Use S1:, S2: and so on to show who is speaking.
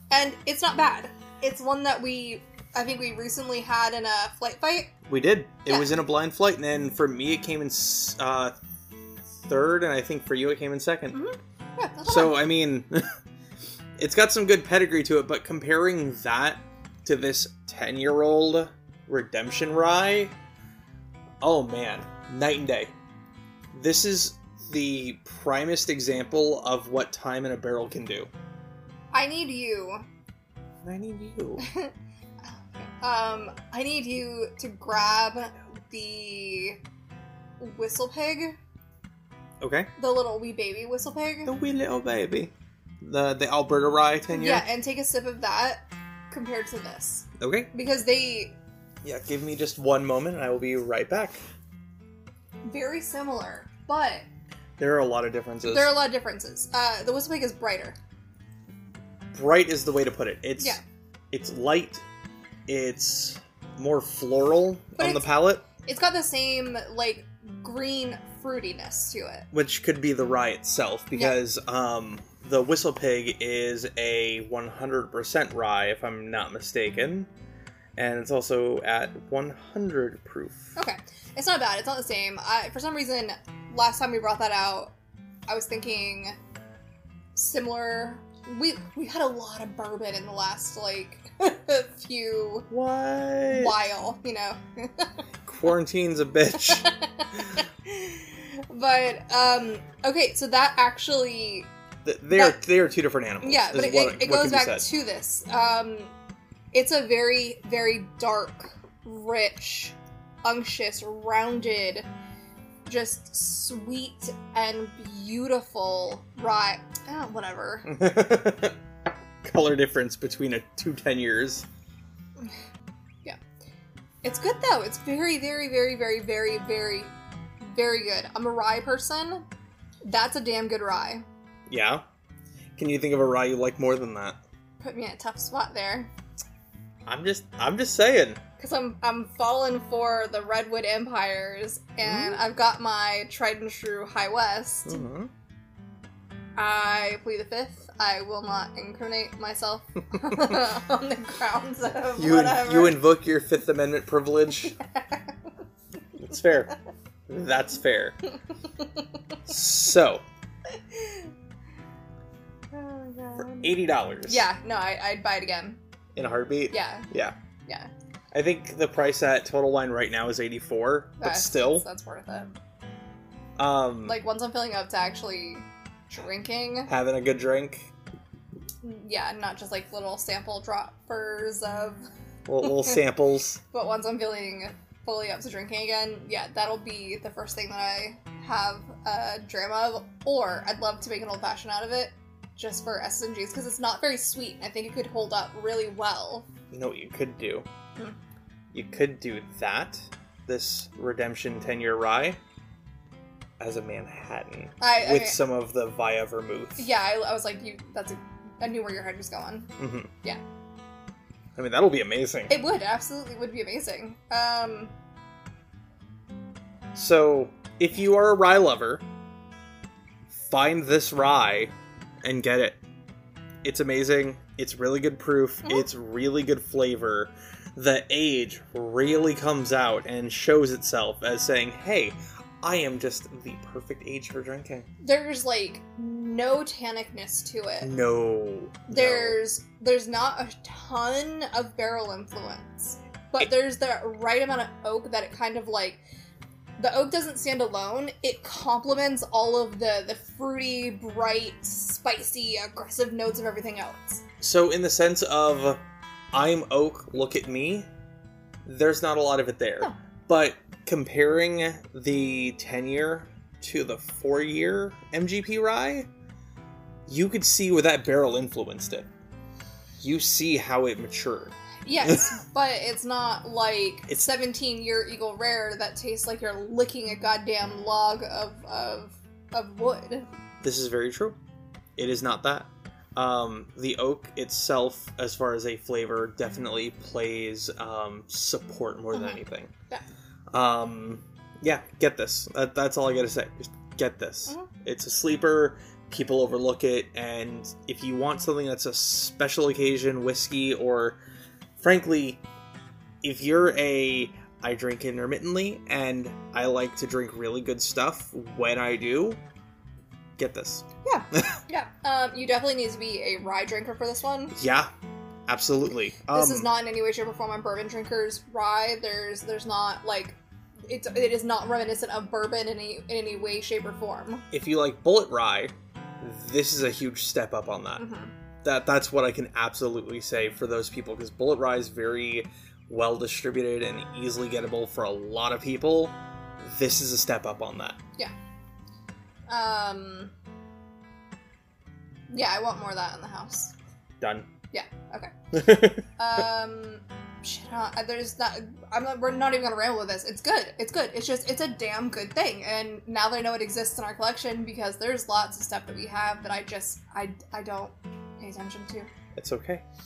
S1: and it's not bad. It's one that we, I think we recently had in a flight fight.
S2: We did. It
S1: Yeah.
S2: was in a blind flight, and then for me, it came in s- uh, third, and I think for you, it came in 2nd
S1: Mhm. Yeah, that's not
S2: So I mean, it's got some good pedigree to it, but comparing that to this ten-year-old Redemption Rye, oh man, night and day. This is the primest example of what time in a barrel can do.
S1: bad. I need you
S2: I need you.
S1: Um, I need you to grab the whistle pig,
S2: Okay,
S1: the little wee baby whistle pig.
S2: the wee little baby, the the Alberta Rye ten-year.
S1: Yeah, and take a sip of that compared to this.
S2: Okay.
S1: Because they
S2: Yeah, give me just one moment and I will be right back.
S1: very similar, but
S2: There are a lot of differences.
S1: there are a lot of differences. Uh, the whistle pig is brighter.
S2: Bright is the way to put it. It's
S1: Yeah.
S2: it's light, it's more floral
S1: But
S2: on the
S1: it's-
S2: palate,
S1: It's got the same like green fruitiness to it.
S2: which could be the rye itself because um the whistle pig is a 100% rye if I'm not mistaken. And it's also at 100 proof.
S1: Okay, it's not bad. It's not the same. I, for some reason, last time we brought that out, I was thinking similar. We we had a lot of bourbon in the last like few
S2: What?
S1: while, you know.
S2: Quarantine's a bitch.
S1: but um, okay, so that actually
S2: Th- they are
S1: But-
S2: they are two different animals.
S1: yeah,
S2: is
S1: but it,
S2: what-
S1: it, it
S2: what
S1: goes
S2: can be
S1: back
S2: said.
S1: to this. Um, it's a very, very dark, rich, unctuous, rounded, just sweet and beautiful rye. Oh, whatever.
S2: color difference between a two ten years.
S1: It's good though. It's very, very, very, very, very, very, very good. I'm a rye person. That's a damn good rye.
S2: Yeah. Can you think of a rye you like more than that?
S1: Put me in a tough spot there.
S2: I'm just I'm just saying.
S1: Cause I'm I'm falling for the Redwood Empires,
S2: Mm.
S1: and I've got my tried and true High West.
S2: Mhm.
S1: I plead the fifth. I will not incriminate myself on the grounds of
S2: You
S1: whatever.
S2: you invoke your Fifth Amendment privilege. That's fair. That's fair. So eighty dollars.
S1: Yeah, no, I, I'd buy it again.
S2: in a heartbeat.
S1: Yeah,
S2: yeah,
S1: Yeah.
S2: I think the price at Total Wine right now is eighty four, but
S1: that's-
S2: still, Hmm.
S1: that's worth it.
S2: um,
S1: Like once I'm filling up to actually drinking,
S2: having a good drink.
S1: yeah, not just like little sample droppers of.
S2: Little, little samples.
S1: But once I'm feeling fully up to drinking again, yeah, that'll be the first thing that I have a dram of. Or I'd love to make an old fashioned out of it, just for S's and G's, because it's not very sweet. and I think it could hold up really well.
S2: You know what you could do?
S1: Hmm.
S2: You could do that, this Redemption 10 year rye, as a Manhattan
S1: I, I
S2: with some of the Via Vermouth.
S1: yeah, I, I was like, you. That's a. I knew where your head was going.
S2: hmm
S1: Yeah.
S2: I mean, that'll be amazing.
S1: It would absolutely would be amazing. Um,
S2: So, if you are a rye lover, find this rye and get it. It's amazing. It's really good proof.
S1: Mhm.
S2: It's really good flavor. The age really comes out and shows itself as saying, hey, I am just the perfect age for drinking.
S1: there's like no tannicness to it.
S2: No.
S1: there's there's not a ton of barrel influence but
S2: It-
S1: there's the right amount of oak that it kind of like the oak doesn't stand alone it complements all of the the fruity bright spicy aggressive notes of everything else
S2: No. So, in the sense of, I'm oak, look at me, there's not a lot of it there.
S1: No.
S2: But comparing the 10 year to the 4 year MGP rye, you could see where that barrel influenced it. You see how it matured.
S1: yes but it's not like
S2: It's-
S1: 17 year eagle rare that tastes like you're licking a goddamn log of of of wood
S2: This is very true. It is not that. Um, the oak itself, as far as a flavor, definitely plays um, support more than
S1: Mhm.
S2: anything.
S1: Yeah.
S2: Um, yeah, get this. That, that's all I gotta say. Just get this.
S1: Mhm.
S2: It's a sleeper. People overlook it, and if you want something that's a special occasion whiskey, or frankly, if you're a I drink intermittently and I like to drink really good stuff when I do, get this.
S1: yeah um you definitely need to be a rye drinker for this one
S2: Yeah, absolutely.
S1: This
S2: Um,
S1: is not in any way, shape, or form on bourbon drinkers' rye. There's there's not like it's it is not reminiscent of bourbon in any in any way, shape, or form.
S2: If you like bullet rye, this is a huge step up on that.
S1: Mhm.
S2: that that's what I can absolutely say for those people because Bullet Rye is very well distributed and easily gettable for a lot of people. This is a step up on that.
S1: Um. Yeah, I want more of that in the house.
S2: Done.
S1: Yeah,
S2: Okay.
S1: Um. Shit, huh? there's not. I'm not. We're not even gonna ramble with this. It's good. It's good. It's just. It's a damn good thing. And now that I know it exists in our collection, because there's lots of stuff that we have that I just. I. I don't pay attention to.
S2: it's okay.